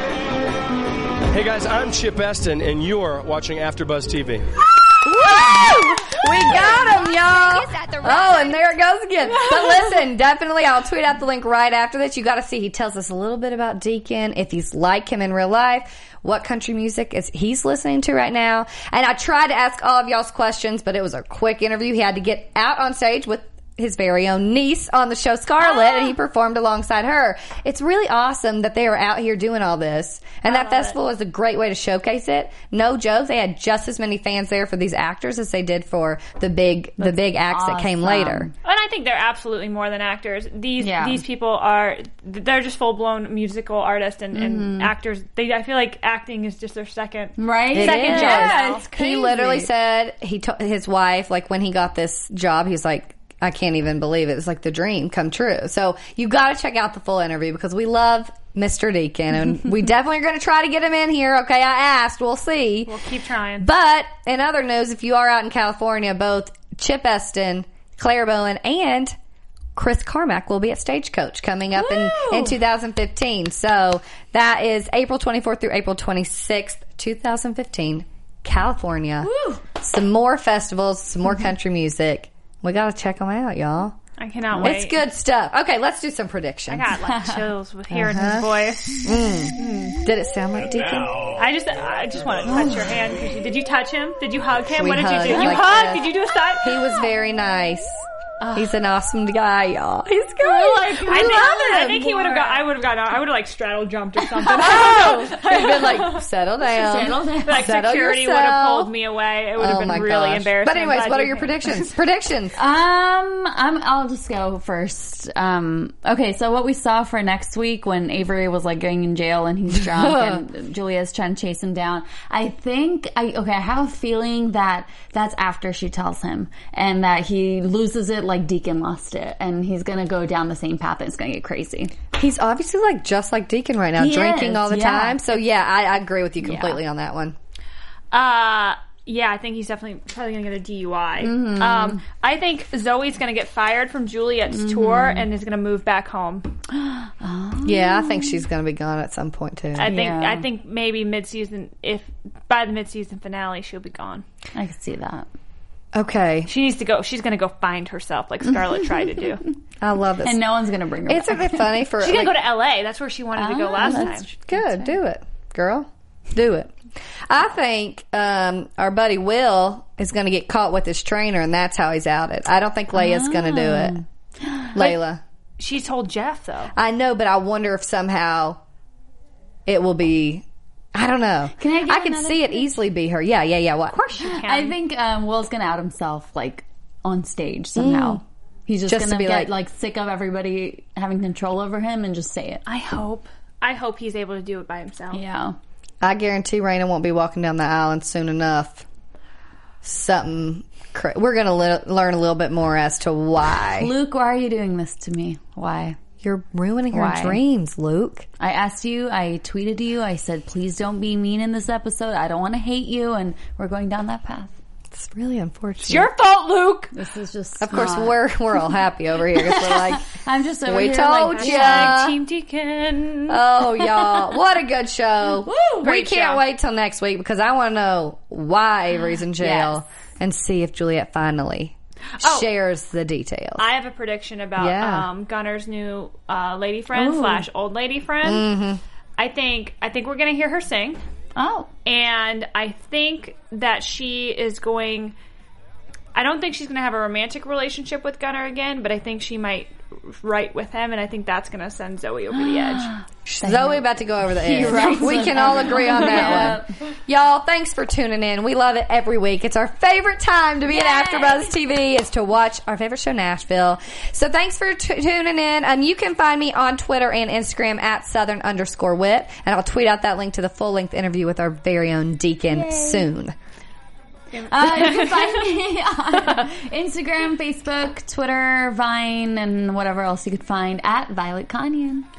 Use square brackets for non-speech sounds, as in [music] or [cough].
Hey guys, I'm Chip Esten, and you're watching AfterBuzz TV. Woo! We got him, Vegas at the y'all. Rock Oh, and there it goes again. [laughs] But listen, definitely, I'll tweet out the link right after this. You got to see. He tells us a little bit about Deacon, if he's like him in real life, what country music is he's listening to right now. And I tried to ask all of y'all's questions, but it was a quick interview. He had to get out on stage with his very own niece on the show Scarlet, and he performed alongside her. It's really awesome that they are out here doing all this. And that festival is a great way to showcase it. No joke, they had just as many fans there for these actors as they did for the big the big acts that came awesome. later. And I think they're absolutely more than actors. These Yeah. these people are they're just full blown musical artists and, Mm-hmm. and actors. They I feel like acting is just their second Right? It Second is. job. [laughs] Yeah, it's He crazy. literally said he to- his wife like when he got this job, he was like, I can't even believe it. It's like the dream come true. So you got to check out the full interview because we love Mr. Deacon and we definitely are going to try to get him in here. Okay, I asked. We'll see. We'll keep trying. But in other news, if you are out in California, both Chip Eston, Claire Bowen, and Chris Carmack will be at Stagecoach coming up in, in 2015. So that is April 24th through April 26th, 2015, California. Some more festivals, some more country music. We got to check them out, y'all. I cannot wait. It's good stuff. Okay, let's do some predictions. I got like chills [laughs] with hearing Uh-huh. his voice. Did it sound like Deacon? I just I just want to touch your hand. 'cause you- Did you touch him? Did you hug him? We what did hugged you do? You like hugged? this. Did you do a side? He was very nice. He's an awesome guy, y'all. He's good. I, think, I think he would have got. I would have got. I would have like straddle jumped or [laughs] something. Oh, he'd [laughs] been like, settle down. Settle down. like security would have pulled me away. It would have Oh my been really gosh. Uh, embarrassing. But anyways, I'm what glad are you your came. [laughs] predictions? predictions. Um, I'm, I'll just go first. Um, okay, so what we saw for next week when Avery was like going in jail and he's [laughs] drunk and Julia's trying to chase him down. I think, I, okay, I have a feeling that that's after she tells him and that he loses it like Deacon lost it and he's gonna go down the same path and it's gonna get crazy. He's obviously like just like Deacon right now, He drinking is, all the yeah. time. So yeah, I, I agree with you completely on that one. Uh, yeah, I think he's definitely probably gonna get a DUI. Mm-hmm. Um, I think Zoe's gonna get fired from Juliet's Mm-hmm. tour and is gonna move back home. Yeah, I think she's going to be gone at some point too. I think Yeah. I think maybe mid season, if by the mid season finale, she'll be gone. I could see that. Okay, She needs to go. She's gonna go find herself, like Scarlett tried to [laughs] do. I love it. And no one's gonna bring her it's a back. bit [laughs] funny for She's gonna like, go to L.A. That's where she wanted to go Ah, last that's time. Good. Do it, girl. Do it. I think um, our buddy Will is going to get caught with his trainer, and that's how he's outed. I don't think Leia's going to do [gasps] it. Layla. She told Jeff though. I know, but I wonder if somehow it will be. I don't know. Can I get can another see it easily be her. Yeah, yeah, yeah. What? Of course I think um, Will's gonna out himself like on stage somehow. He's Mm. just, Just to gonna be like- get like, sick of everybody having control over him and just say it. I hope. I hope he's able to do it by himself. Yeah. I guarantee Raina won't be walking down the aisle and soon enough. Something. Cra- We're going to le- learn a little bit more as to [laughs] why Luke, why are you doing this to me? Why? you're ruining her Why? dreams, Luke. I asked you, I tweeted you, I said, please don't be mean in this episode. I don't want to hate you, and we're going down that path. It's really unfortunate. Your fault, Luke. This is just. Of course, we're we're all happy over here 'cause we're like, I'm just over we here, told like, you. Hashtag Team Deacon. oh y'all, what a good show! we great can't show. wait till next week because I want to know why Avery's in jail and see if Juliet finally shares the details. I have a prediction about Yeah. um, Gunner's new uh, lady friend slash old lady friend. I think I think we're gonna hear her sing, [laughs] Oh, and I think that she is going. I don't think she's gonna have a romantic relationship with Gunner again, but I think she might right with him, and I think that's going to send Zoe over the edge. Zoe about to go over [laughs] the edge. writes We it. can all agree on [laughs] that one. Y'all, thanks for tuning in. We love it every week. It's our favorite time to be at AfterBuzz TV is to watch our favorite show, Nashville. So thanks for t- tuning in. Um, you can find me on Twitter and Instagram at Southern underscore Wit, and I'll tweet out that link to the full length interview with our very own Deacon soon. [laughs] Uh, you can [laughs] find me on Instagram, Facebook, Twitter, Vine, and whatever else you could find at Violet Canyon.